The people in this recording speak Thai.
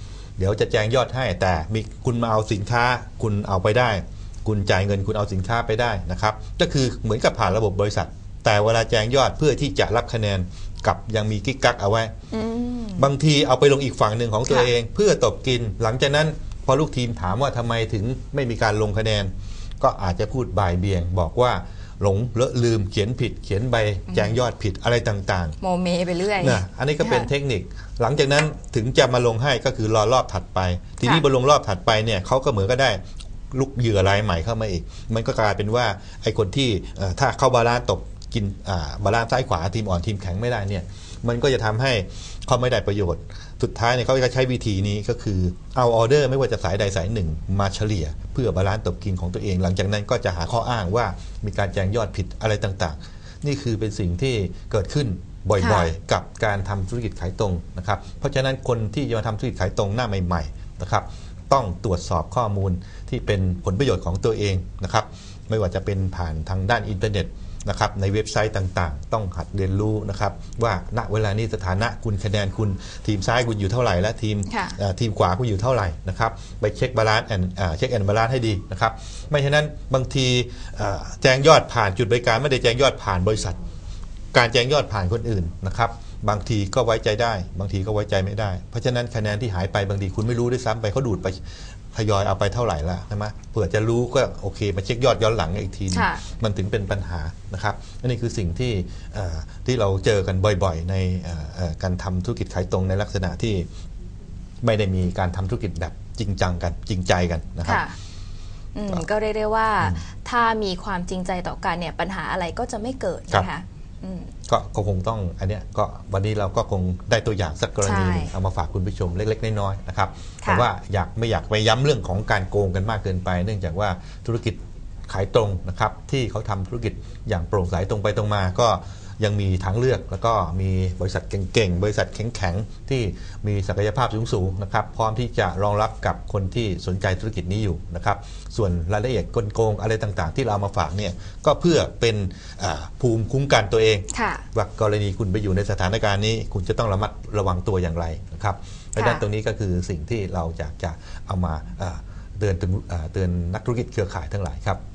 เดี๋ยวจะแจ้งยอดให้แต่มีคุณมาเอาสินค้าคุณเอาไปได้ คุณจ่ายเงินคุณเอาสินค้าไปได้นะครับ ก็คือเหมือนกับผ่านระบบบริษัท แต่เวลาแจ้งยอดเพื่อที่จะรับคะแนนกับยังมีกิ๊กกักเอาไว้อืมบางทีเอาไปลงอีกฝั่งหนึ่งของตัวค่ะเอง เพื่อตบกิน หลังจากนั้นพอลูกทีมถามว่าทำไมถึงไม่มีการลงคะแนน ก็อาจจะพูดบ่ายเบี่ยง บอกว่าหลงเลอะลืมเขียนผิด เขียนใบแจ้งยอดผิดอะไรต่างโมเมไปเรื่อยๆนะอันนี้ก็เป็นค่ะเทคนิค หลังจากนั้นถึงจะมาลงให้ก็คือรอรอบถัดไป ทีนี้ค่ะบนลงรอบถัดไปเนี่ยเขาก็เหมือนก็ได้ ลุกเหยื่อรายใหม่เข้ามาอีก มันก็กลายเป็นว่าไอ้คนที่เอ่อถ้าเข้าบาลานซ์ตกกินอ่าบาลานซ์ซ้ายขวาทีมอ่อนทีมแข็งไม่ได้เนี่ยมันก็จะทำให้เขาไม่ได้ประโยชน์ สุดท้ายเนี่ยเขาจะใช้วิธีนี้ก็คือเอาออเดอร์ไม่ว่าจะสายใดสายหนึ่ง มาเฉลี่ย เพื่อบาลานซ์ตกกินของตัวเอง หลังจากนั้นก็จะหาข้ออ้างว่ามีการแจงยอดผิดอะไรต่างๆ นี่คือเป็นสิ่งที่เกิดขึ้นบ่อยๆ กับการทำธุรกิจขายตรงนะครับ เพราะฉะนั้นคนที่จะมาทำธุรกิจขายตรงหน้าใหม่ๆนะครับ ต้องตรวจสอบข้อมูลที่เป็นผลประโยชน์ของตัวเองนะครับไม่ว่าจะเป็นผ่านทางด้านอินเทอร์เน็ตนะครับในเว็บไซต์ต่างๆ ต้องหัดเรียนรู้นะครับว่าณเวลานี้สถานะคุณคะแนนคุณทีมซ้ายคุณอยู่เท่าไหร่และทีมค่ะเอ่อทีมขวาคุณอยู่เท่าไหร่นะครับไปเช็คบาลานซ์แอนเช็คแอนบาลานซ์ให้ดีนะครับไม่ฉะนั้นบางทีเอ่อแจ้งยอดผ่านจุดบริการไม่ได้แจ้งยอดผ่านบริษัท การแจ้งยอดผ่านคนอื่นนะครับ บางทีก็ไว้ใจได้ บางทีก็ไว้ใจไม่ได้ เพราะฉะนั้นคะแนนที่หายไปบางทีคุณไม่รู้ด้วยซ้ำไปเขาดูดไปทยอยเอาไปเท่าไหร่ละใช่ไหมเผื่อจะรู้ก็โอเค มาเช็คยอดย้อนหลังอีกทีนึงค่ะมันถึงเป็นปัญหานะครับอันนี้คือสิ่งที่เอ่อที่เราเจอกันบ่อยๆ ในเอ่อเอ่อการทำธุรกิจขายตรงในลักษณะที่ไม่ได้มีการทำธุรกิจแบบจริงจังกันจริงใจกันนะครับค่ะอืมก็เรียกได้ว่าถ้ามีความจริงใจต่อกันเนี่ยปัญหาอะไรก็จะไม่เกิดครับนะคะอืมก็ก็คงต้องอันเนี้ยก็วันนี้เราก็คงได้ตัวอย่างสักกรณีหนึงใช่เอามาฝากคุณผู้ชมเล็ก ๆ น้อยๆนะครับค่ะแต่ว่าอยากไม่อยากไปย้ำเรื่องของการโกงกันมากเกินไป เนื่องจากว่าธุรกิจขายตรงนะครับที่เขาทำธุรกิจอย่างโปร่งใสตรงไปตรงมาก็ ยังมีทางเลือก แล้วก็มีบริษัทเก่งๆ บริษัทแข็งๆ ที่มีศักยภาพสูงๆนะครับพร้อมที่จะรองรับกับคนที่สนใจธุรกิจนี้อยู่นะครับส่วนรายละเอียดกลโกงอะไรต่างๆ ที่เราเอามาฝากเนี่ยก็เพื่อเป็นอ่าภูมิคุ้มกันตัวเองค่ะว่ากรณีคุณไปอยู่ในสถานการณ์นี้ คุณจะต้องระมัดระวังตัวอย่างไรนะครับเพราะฉะนั้นค่ะตรงนี้ก็คือสิ่งที่เราอยากจะเอามาเอ่อเตือนถึงเอ่อเตือนนักธุรกิจเครือข่ายทั้งหลายครับ